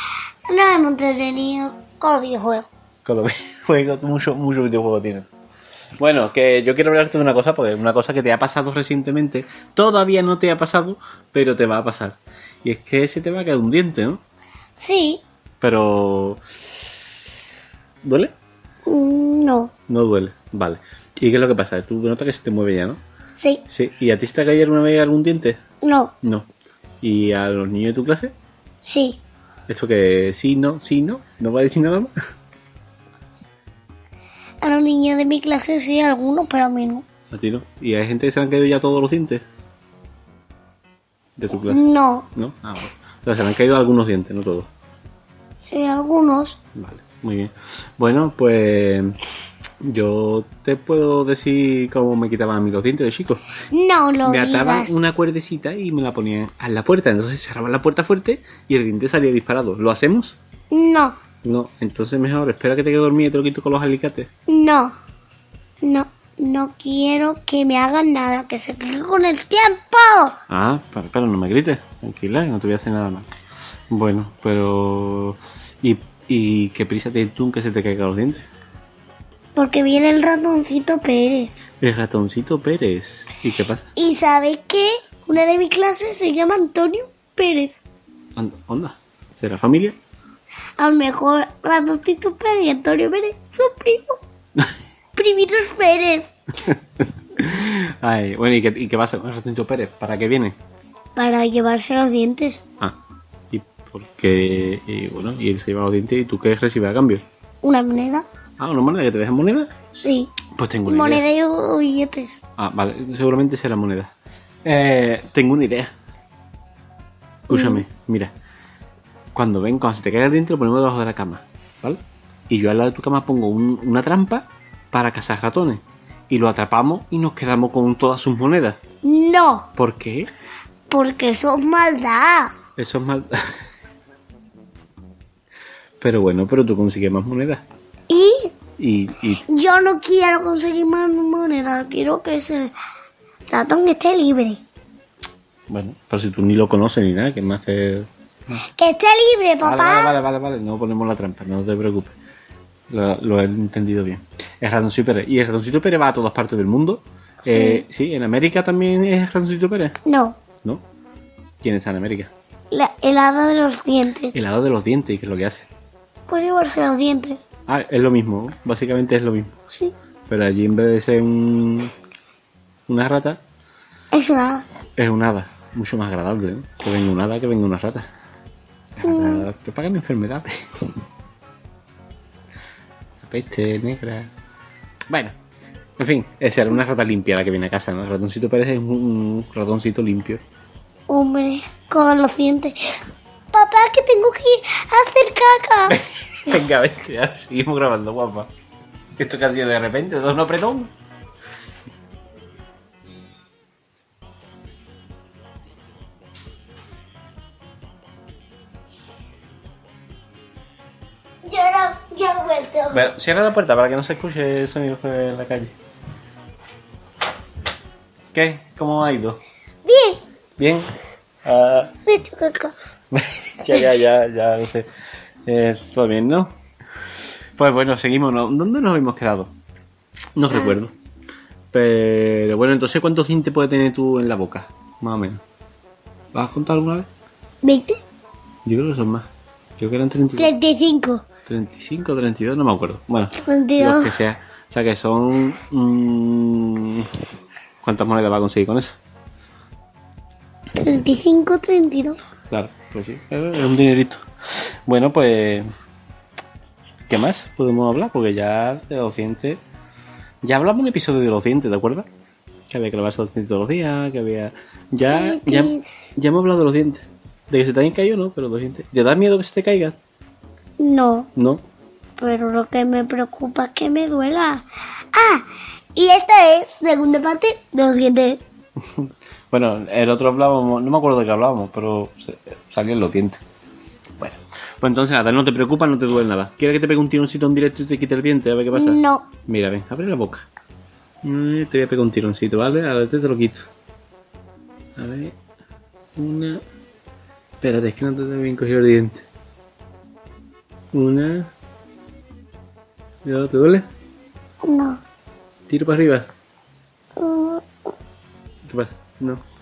Nos hemos entretenido con los videojuegos. Con lo que juego, mucho, mucho videojuego tiene. Bueno, que yo quiero hablarte de una cosa, porque es una cosa que te ha pasado recientemente, todavía no te ha pasado, pero te va a pasar. Y es que se te va a quedar un diente, ¿no? Sí. Pero... ¿Duele? Mm, No. No duele, vale. ¿Y qué es lo que pasa? Tú notas que se te mueve ya, ¿no? Sí. Sí. ¿Y a ti se te ha caído alguna vez algún diente? No. No. ¿Y a los niños de tu clase? Sí. Esto que sí, no, sí, no, no va a decir nada más. A los niños de mi clase sí, algunos, pero a mí no. A ti no. Y hay gente que se le han caído ya todos los dientes. De tu clase. No. ¿No? Ah, bueno. O sea, se le han caído algunos dientes, no todos. Sí, algunos. Vale, muy bien. Bueno, pues yo te puedo decir cómo me quitaban a mí los dientes de chicos. No lo me ataban digas. una cuerdecita y me la ponían a la puerta. Entonces cerraban la puerta fuerte y el diente salía disparado. ¿Lo hacemos? No. No. Entonces mejor, espera que te quede dormido y te lo quito con los alicates. No. No. No quiero que me hagan nada, que se quede con el tiempo. Ah, pero, pero no me grites, tranquila, que no te voy a hacer nada mal. Bueno, pero... ¿Y, y qué prisa tienes tú en que se te caigan los dientes? Porque viene el ratoncito Pérez. El ratoncito Pérez. ¿Y qué pasa? ¿Y sabes qué? Una de mi clase se llama Antonio Pérez. On- ¿Onda? ¿Será familia? A lo mejor Ratoncito Pérez y Antonio Pérez son primos. Primitos Pérez. Ay, bueno, ¿y qué, y qué pasa con el ratoncito Pérez? ¿Para qué viene? Para llevarse los dientes. Ah, y porque... Y bueno, y él se lleva los dientes y tú qué recibes a cambio. Una moneda. Ah, una moneda que te dejan moneda. Sí. Pues tengo una idea. Moneda y o- billetes. Ah, vale, seguramente será moneda. Eh, tengo una idea. Escúchame, mira. Cuando ven, cuando se te caiga el diente, lo ponemos debajo de la cama, ¿vale? Y yo al lado de tu cama pongo un- una trampa para cazar ratones. Y lo atrapamos y nos quedamos con todas sus monedas. No, ¿Por qué? porque son maldad. Eso es mal. pero bueno, pero tú consigues más monedas. Y Y, y yo no quiero conseguir más moneda. Quiero que ese ratón esté libre. bueno, pero si tú ni lo conoces ni nada, que más te. Que esté libre, papá. Vale, vale, vale, vale, vale, no ponemos la trampa, no te preocupes. Lo, lo he entendido bien. El ratoncito Pérez. Y el ratoncito Pérez va a todas partes del mundo. Sí. Eh, sí, en América también es el ratoncito Pérez, No, ¿no? ¿Quién está en América? la, el hada de los dientes. El hada de los dientes, ¿y qué es lo que hace? Pues llevarse los dientes. Ah, es lo mismo, básicamente es lo mismo. Sí, Pero allí en vez de ser un, una rata, es una es un hada. Mucho más agradable, ¿no? Que venga un hada que venga una rata. Las ratas Te pagan enfermedades. La peste negra. Bueno, en fin, esa era una rata limpia la que viene a casa, ¿no? El ratoncito parece un- un ratoncito limpio. Hombre, con los dientes. Papá, que tengo que ir a hacer caca. Venga, vente, ya, seguimos grabando, guapa. Esto que ha sido de repente, dos no apretón. Yo ahora ya he vuelto. Bueno, cierra la puerta para que no se escuche el sonido de la calle. ¿Qué? ¿Cómo ha ido? Bien, ¿Bien? Ah, me he hecho caca. ya, ya, ya, ya, no sé. Eh, todo bien, ¿no? Pues bueno, seguimos. ¿no? ¿Dónde nos hemos quedado? No recuerdo. Pero bueno, entonces, ¿cuántos dientes puede tener tú en la boca? Más o menos. ¿Vas a contar alguna vez? ¿20? Yo creo que son más. Yo creo que eran 32, 35. 35, 32, no me acuerdo. Bueno, los 32. que sea. O sea que son. mm, ¿Cuántas monedas va a conseguir con eso? 35, 32. Claro, pues sí, es un dinerito. Bueno, pues. ¿Qué más podemos hablar? Porque ya de los dientes. Ya hablamos un episodio de los dientes, ¿te acuerdas? Que había que lavarse los dientes todos los días, que había. Ya, Sí, ya, sí. ya hemos hablado de los dientes. De que se te hayan caído, no, pero los dientes. ¿Te da miedo que se te caigan? No, No. pero lo que me preocupa es que me duela. Ah, y esta es segunda parte de los dientes. Bueno, el otro hablábamos, no me acuerdo de qué hablábamos, pero se- salían los dientes. Bueno, pues entonces nada, no te preocupes, no te duele nada. ¿Quieres que te pegue un tironcito en directo y te quite el diente? A ver qué pasa. No, Mira, ven, abre la boca. Eh, te voy a pegar un tironcito, ¿vale? A ver, te lo quito. A ver. Una. Espérate, es que no te tengo bien cogido el diente. Una. Cuidado, ¿Te duele? No. Tiro para arriba. Mm, ¿Qué pasa? No.